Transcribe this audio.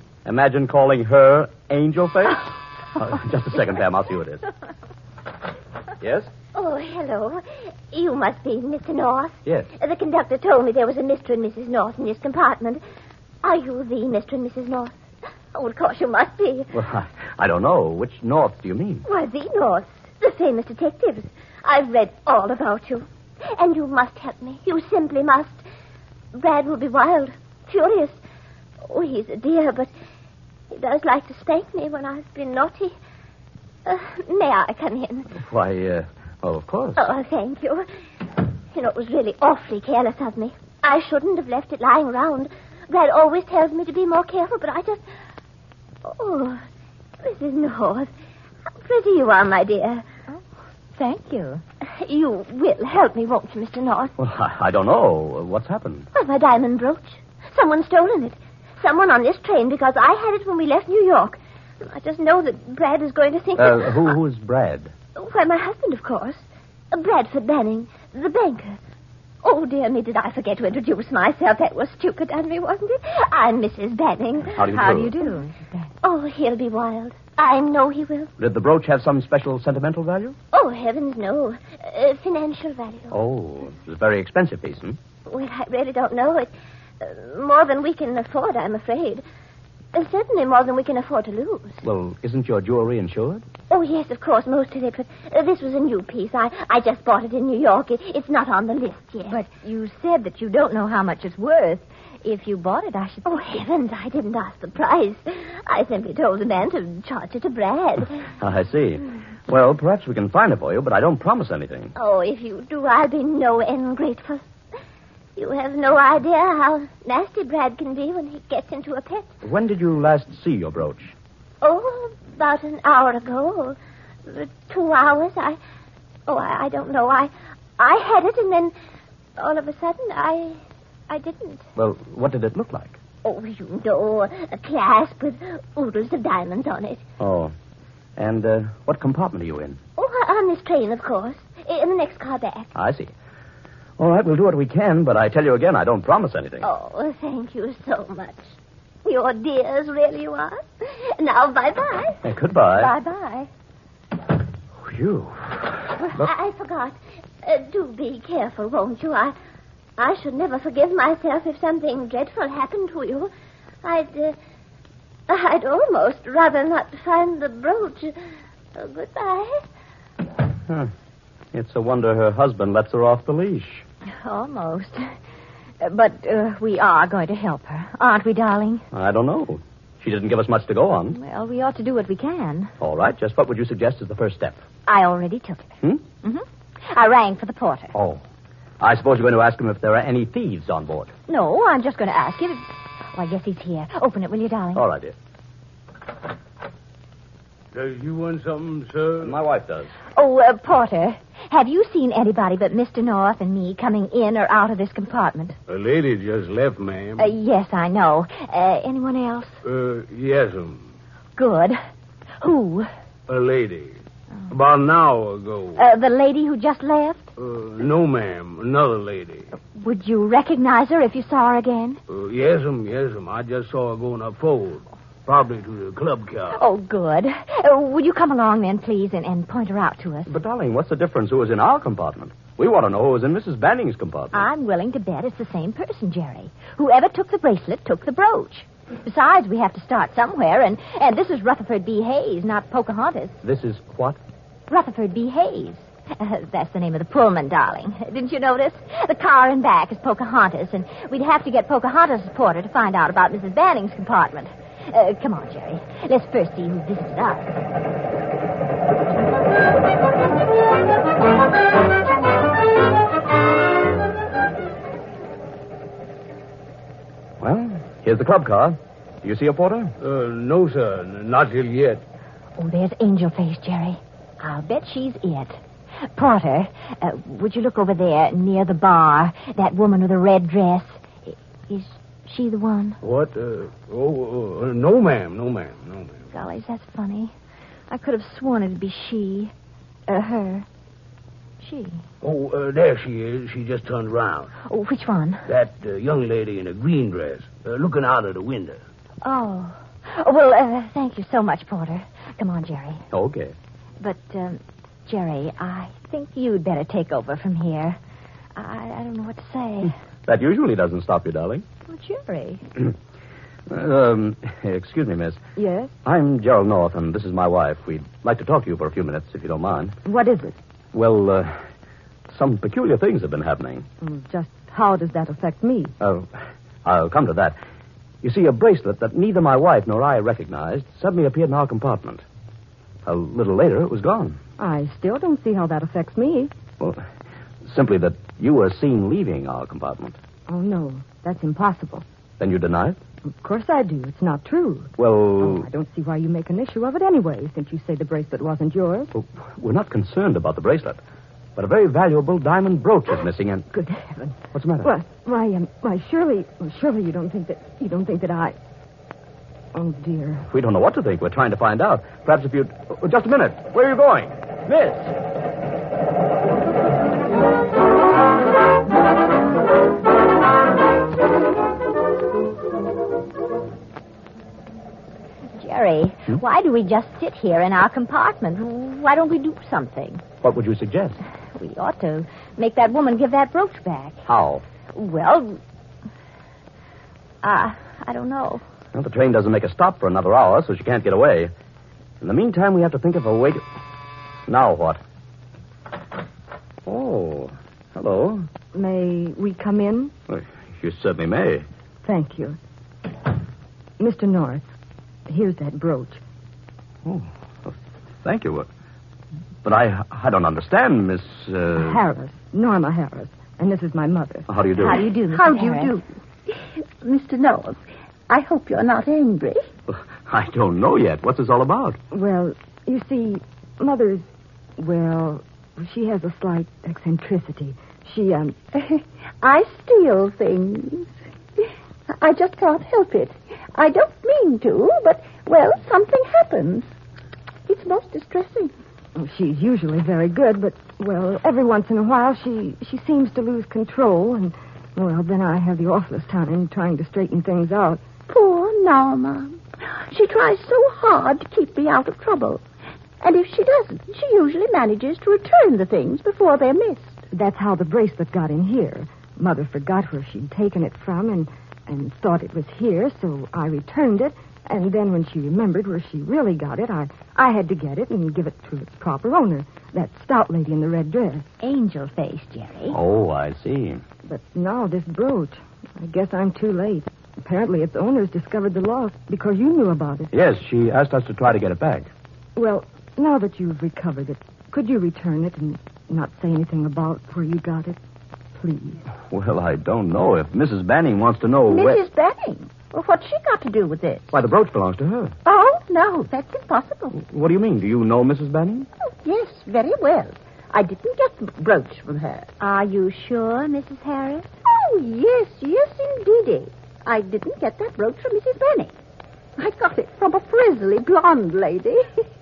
Imagine calling her Angel Face. Uh, just a second, Pam. I'll see who it is. Yes? Oh, hello. You must be Mr. North. Yes. The conductor told me there was a Mr. and Mrs. North in this compartment. Are you the Mr. and Mrs. North? Oh, of course you must be. Well, I, I don't know. Which North do you mean? Why, the North, the famous detectives. I've read all about you. And you must help me. You simply must. Brad will be wild, furious. Oh, he's a dear, but he does like to spank me when I've been naughty. Uh, may I come in? Why, uh, well, of course. Oh, thank you. You know, it was really awfully careless of me. I shouldn't have left it lying around. Brad always tells me to be more careful, but I just. Oh, Mrs. North, how pretty you are, my dear. Thank you. You will help me, won't you, Mr. North? Well, I, I don't know. What's happened? Why, my diamond brooch. Someone's stolen it. Someone on this train, because I had it when we left New York. I just know that Brad is going to think. Uh, that- who, who's Brad? Why, my husband, of course. Uh, Bradford Banning, the banker. Oh, dear me, did I forget to introduce myself? That was stupid of me, wasn't it? I'm Mrs. Banning. How do you How do? do you do, Mrs. Banks? Oh, he'll be wild. I know he will. Did the brooch have some special sentimental value? Oh, heavens, no. Uh, financial value. Oh, it's a very expensive piece, hmm? Well, I really don't know. It uh, more than we can afford, I'm afraid. Uh, certainly more than we can afford to lose. Well, isn't your jewelry insured? Oh, yes, of course, most of it. But uh, this was a new piece. I, I just bought it in New York. It, it's not on the list yet. But you said that you don't know how much it's worth. If you bought it, I should. Oh, heavens, I didn't ask the price. I simply told the man to charge it to Brad. Ah, I see. Well, perhaps we can find it for you, but I don't promise anything. oh, if you do, I'll be no end grateful. You have no idea how nasty Brad can be when he gets into a pet. When did you last see your brooch? Oh, about an hour ago. Uh, Two hours. I. Oh, I, I don't know. I. I had it, and then all of a sudden, I. I didn't. Well, what did it look like? Oh, you know, a clasp with oodles of diamonds on it. Oh. And uh, what compartment are you in? Oh, on this train, of course. In the next car back. I see. All right, we'll do what we can, but I tell you again, I don't promise anything. Oh, thank you so much. You're dears, really you are. Now, bye-bye. Eh, goodbye. Bye-bye. Phew. Look. I, I forgot. Uh, do be careful, won't you? I, I should never forgive myself if something dreadful happened to you. I'd, uh, I'd almost rather not find the brooch. Uh, goodbye. Huh. It's a wonder her husband lets her off the leash. Almost. Uh, But uh, we are going to help her, aren't we, darling? I don't know. She didn't give us much to go on. Well, we ought to do what we can. All right, just what would you suggest is the first step? I already took it. Hmm? Mm-hmm. I rang for the porter. Oh. I suppose you're going to ask him if there are any thieves on board. No, I'm just going to ask him. Oh, I guess he's here. Open it, will you, darling? All right, dear. Does you want something, sir? My wife does. Oh, uh, Porter, have you seen anybody but Mr. North and me coming in or out of this compartment? A lady just left, ma'am. Uh, yes, I know. Uh, anyone else? Uh, yes, um, Good. Who? a lady. About an hour ago. Uh, the lady who just left? Uh, no, ma'am. Another lady. Would you recognize her if you saw her again? Uh, yes, um, yes, um. I just saw her going up forward. Probably to the club car. Oh, good. Uh, would you come along then, please, and, and point her out to us? But, darling, what's the difference who was in our compartment? We want to know who was in Mrs. Banning's compartment. I'm willing to bet it's the same person, Jerry. Whoever took the bracelet took the brooch. Besides, we have to start somewhere, and, and this is Rutherford B. Hayes, not Pocahontas. This is what? Rutherford B. Hayes. Uh, that's the name of the Pullman, darling. Didn't you notice? The car in back is Pocahontas, and we'd have to get Pocahontas' porter to find out about Mrs. Banning's compartment. Uh, come on, Jerry. Let's first see who visited us. Well, here's the club car. Do you see a porter? Uh, no, sir. N- not till yet. Oh, there's Angel Face, Jerry. I'll bet she's it. Porter, uh, would you look over there near the bar? That woman with the red dress. I- Is she the one? What? Uh, oh, uh, no, ma'am. No, ma'am. No, ma'am. Golly, that's funny. I could have sworn it'd be she. Uh, her. She. Oh, uh, there she is. She just turned round. Oh, which one? That uh, young lady in a green dress, uh, looking out of the window. Oh. oh well, uh, thank you so much, Porter. Come on, Jerry. Okay. But, um, Jerry, I think you'd better take over from here. I, I don't know what to Hmm. say. That usually doesn't stop you, darling. Well, Jerry. Um, excuse me, miss. Yes? I'm Gerald North, and this is my wife. We'd like to talk to you for a few minutes, if you don't mind. What is it? Well, uh, some peculiar things have been happening. Mm, Just how does that affect me? Oh, I'll come to that. You see, a bracelet that neither my wife nor I recognized suddenly appeared in our compartment. A little later, it was gone. I still don't see how that affects me. Well, simply that you were seen leaving our compartment. Oh, no. That's impossible. Then you deny it? Of course I do. It's not true. Well, Oh, I don't see why you make an issue of it anyway, since you say the bracelet wasn't yours. well, we're not concerned about the bracelet, but a very valuable diamond brooch is missing. And Good heavens. what's the matter? Why, why, um, why, surely, surely you don't think that, you don't think that I... Oh, dear. We don't know what to think. We're trying to find out. Perhaps if you. oh, Just a minute. Where are you going? Miss! Jerry, Hmm? why do we just sit here in our compartment? Why don't we do something? What would you suggest? We ought to make that woman give that brooch back. How? Well, uh, I don't know. Well, the train doesn't make a stop for another hour, so she can't get away. In the meantime, we have to think of a way to. Now what? Oh, hello. May we come in? Well, you certainly may. Thank you. Mr. North, here's that brooch. Oh, well, thank you. But I, I don't understand, Miss. Uh... Harris, Norma Harris, and this is my mother. How do you do? How do you do, Mr. How do you Harris? do? Mr. Knowles, I hope you're not angry. I don't know yet. What's this all about? Well, you see, mother's well, she has a slight eccentricity. She um I steal things. I just can't help it. I don't mean to, but, well, something happens. It's most distressing. Oh, she's usually very good, but well, every once in a while she she seems to lose control and well, then I have the awfulest time trying to straighten things out. Poor Norma. She tries so hard to keep me out of trouble. And if she doesn't, she usually manages to return the things before they're missed. That's how the bracelet got in here. Mother forgot where she'd taken it from and, and thought it was here, so I returned it. And then when she remembered where she really got it, I, I had to get it and give it to its proper owner, that stout lady in the red dress. Angel face, Jerry. Oh, I see. But now this brooch. I guess I'm too late. Apparently its owners discovered the loss because you knew about it. Yes, she asked us to try to get it back. Well, now that you've recovered it, could you return it and not say anything about where you got it? Please. Well, I don't know. If Mrs. Banning wants to know where. Mrs. Banning? Well, what's she got to do with this? Why, the brooch belongs to her. Oh, no, that's impossible. What do you mean? Do you know Mrs. Banning? Oh, yes, very well. I didn't get the brooch from her. Are you sure, Mrs. Harris? Oh, yes, yes, indeedy. I didn't get that brooch from Mrs. Banning. I got it from a frizzly blonde lady.